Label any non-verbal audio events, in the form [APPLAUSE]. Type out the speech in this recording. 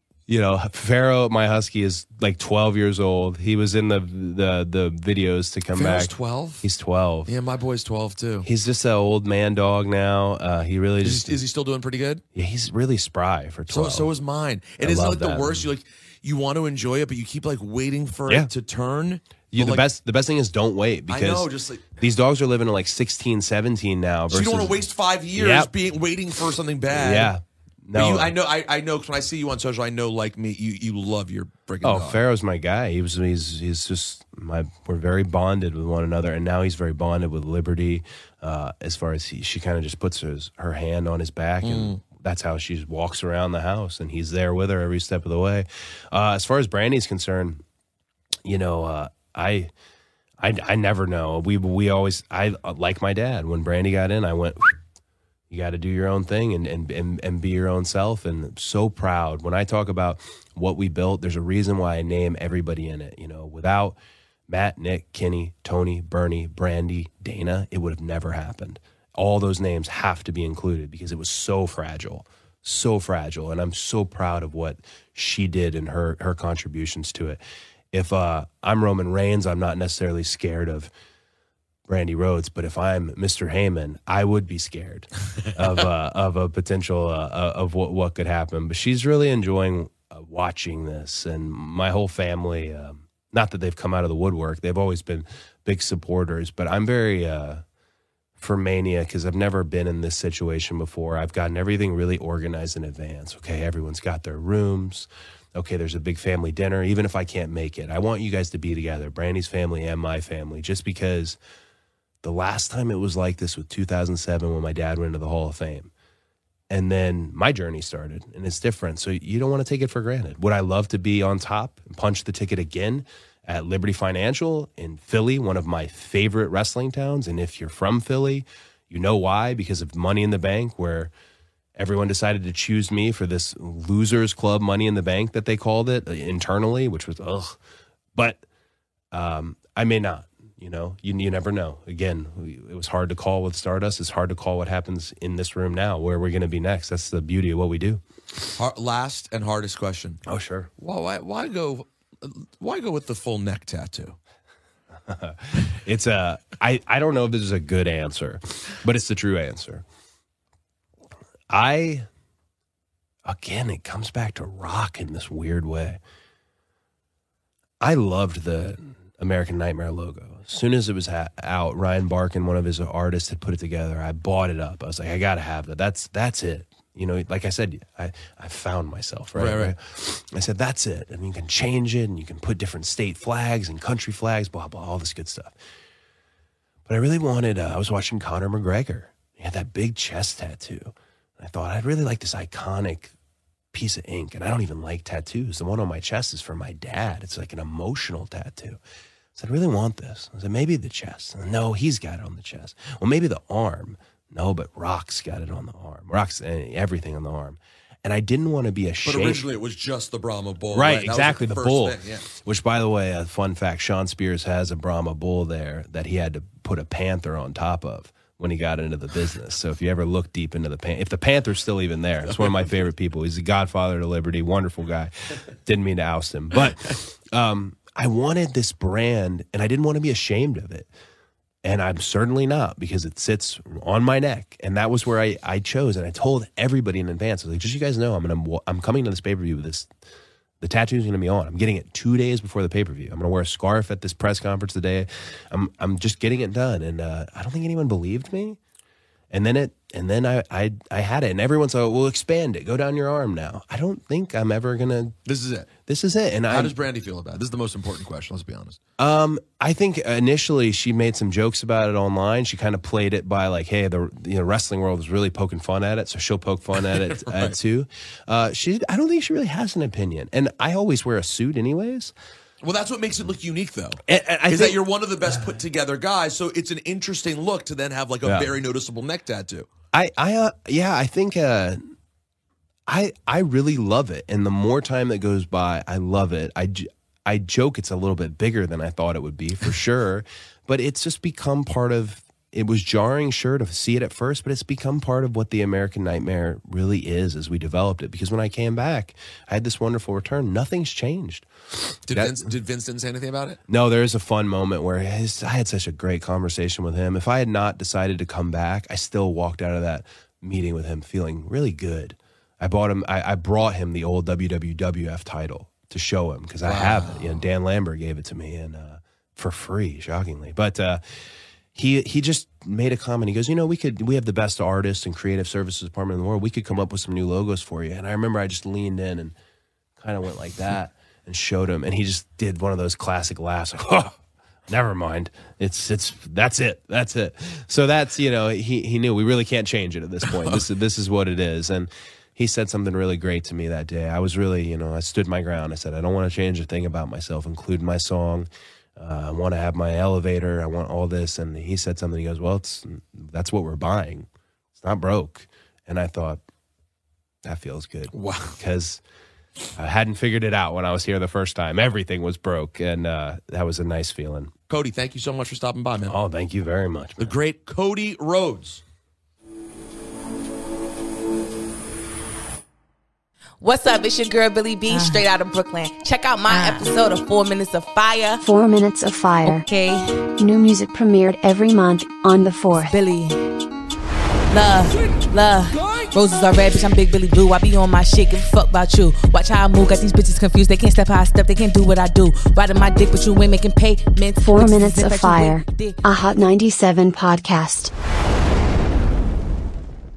you know Pharaoh, my husky, is like 12 years old. He was in the the the videos to come Pharaoh's back. 12? He's 12. yeah, my boy's twelve too. He's just an old man dog now. Uh, he really Is just he, is he still doing pretty good? yeah, he's really spry for So 12. so is mine. And I isn't like the worst? You like you want to enjoy it, but you keep like waiting for Yeah. it to turn. you, the like, best the best thing is don't wait I because know, just like these dogs are living to like 16, 17 now. so you don't want to waste five years Yep. being waiting for something bad. Yeah, no, you, I know. I, I know 'cause when I see you on social, I know. Like me, you you love your freaking Oh, dog. Pharaoh's my guy. He was he's he's just my we're very bonded with one another, and now he's very bonded with Liberty. Uh, as far as he, she kind of just puts his, her hand on his back, and that's how she walks around the house, and he's there with her every step of the way. Uh, as far as Brandi's concerned, you know, uh, I. I, I never know. We we always I like my dad. When Brandi got in, I went. You got to do your own thing and, and and and be your own self. And I'm so proud when I talk about what we built. There's a reason why I name everybody in it. You know, without Matt, Nick, Kenny, Tony, Bernie, Brandi, Dana, it would have never happened. All those names have to be included because it was so fragile, so fragile, and I'm so proud of what she did and her her contributions to it. If uh, I'm Roman Reigns, I'm not necessarily scared of Brandi Rhodes, but if I'm Mr. Heyman, I would be scared of uh, [LAUGHS] of a potential uh, uh, of what what could happen. But she's really enjoying uh, watching this, and my whole family. Um, not that they've come out of the woodwork; they've always been big supporters. But I'm very uh, for Mania because I've never been in this situation before. I've gotten everything really organized in advance. Okay, everyone's got their rooms. Okay, there's a big family dinner. Even if I can't make it, I want you guys to be together, Brandi's family and my family, just because the last time it was like this was 2007 when my dad went into the Hall of Fame. And then my journey started and it's different. So you don't want to take it for granted. Would I love to be on top and punch the ticket again at Liberty Financial in Philly, one of my favorite wrestling towns? And if you're from Philly, you know why? Because of Money in the Bank, where everyone decided to choose me for this losers club Money in the Bank that they called it uh, internally, which was ugh. But um, I may not. You know, you, you never know. Again, we, it was hard to call with Stardust. It's hard to call what happens in this room now, where we're going to be next. That's the beauty of what we do. Last and hardest question. Oh, sure. Well, why, why go? Why go with the full neck tattoo? [LAUGHS] It's a. I I don't know if this is a good answer, but it's the true answer. I. Again, it comes back to rock in this weird way. I loved the American Nightmare logo. As soon as it was ha- out, Ryan Barkin, one of his artists, had put it together. I bought it up. I was like, I gotta have that. That's that's it. You know, like I said, I I found myself. Right, Right, right. I said that's it, and you can change it, and you can put different state flags and country flags, blah blah, all this good stuff. But I really wanted. Uh, I was watching Conor McGregor. He had that big chest tattoo. And I thought I'd really like this iconic piece of ink, and I don't even like tattoos. The one on my chest is for my dad. It's like an emotional tattoo. I said, I really want this. I said, maybe the chest. No, he's got it on the chest. Well, maybe the arm. No, but Rock's got it on the arm. Rock's eh, everything on the arm. And I didn't want to be a. But originally, it was just the Brahma bull. Right, like, exactly. the first bull. thing, yeah. Which, by the way, a fun fact: Shawn Spears has a Brahma bull there that he had to put a panther on top of when he got into the business. So if you ever look deep into the pan, if the panther's still even there, it's one of my favorite people. He's the godfather to Liberty, wonderful guy. Didn't mean to oust him, but um, I wanted this brand, and I didn't want to be ashamed of it. And I'm certainly not because it sits on my neck, and that was where I, I chose. And I told everybody in advance, I was like, just so you guys know, I'm gonna I'm coming to this pay per view with this the tattoo's going to be on. I'm getting it two days before the pay per view. I'm going to wear a scarf at this press conference today. I'm I'm just getting it done, and uh, I don't think anyone believed me. And then it, and then I I I had it, and everyone's like, "Well, expand it. Go down your arm now." I don't think I'm ever gonna. This is it. This is it. And How I does Brandi feel about it? This is the most important question. Let's be honest. um, I think initially she made some jokes about it online. She kind of played it by like, "Hey, the you know wrestling world is really poking fun at it, so she'll poke fun at it [LAUGHS] uh, too." Uh, she, I don't think she really has an opinion, and I always wear a suit anyways. Well, that's what makes it look unique, though. And- and is that you're one of the best put together guys, so it's an interesting look to then have like a Yeah. very noticeable neck tattoo. I, I, uh, yeah, I think, uh, I, I really love it, and the more time that goes by, I love it. I I joke it's a little bit bigger than I thought it would be for [LAUGHS] sure, but it's just become part of. It was jarring, sure, to see it at first, but it's become part of what the American Nightmare really is as we developed it. Because when I came back, I had this wonderful return. Nothing's changed. Did That- Vince, did Vince didn't say anything about it? No, there is a fun moment where his, I had such a great conversation with him. If I had not decided to come back, I still walked out of that meeting with him feeling really good. I bought him. I, I brought him the old WWF title to show him because I have it. You know, Dan Lambert gave it to me and uh, for free, shockingly. But uh, he he just made a comment. He goes, you know, we could we have the best artists and creative services department in the world. We could come up with some new logos for you. And I remember I just leaned in and kind of went like that [LAUGHS] and showed him, and he just did one of those classic laughs. Like, oh, never mind. It's it's that's it. That's it. So that's you know he he knew we really can't change it at this point. This this is what it is, and. He said something really great to me that day. I was really, you know, I stood my ground. I said, I don't want to change a thing about myself, including my song. Uh, I want to have my elevator. I want all this. And he said something. He goes, Well, it's that's what we're buying. It's not broke. And I thought, that feels good. Wow. Because I hadn't figured it out when I was here the first time. Everything was broke. And uh, that was a nice feeling. Cody, thank you so much for stopping by, man. Oh, thank you very much. The great Cody Rhodes. What's up? It's your girl Billy B, ah. straight out of Brooklyn. Check out my ah. episode of Four Minutes of Fire. Four Minutes of Fire. Okay, New music premiered every month on the 4th. Billy. Love, love. Roses are red, bitch. I'm Big Billy Blue. I be on my shit. Give a fuck about you. Watch how I move. Got these bitches confused. They can't step how I step. They can't do what I do. Riding my dick, but you ain't making payments. Four Minutes of Fire. A Hot 97 podcast.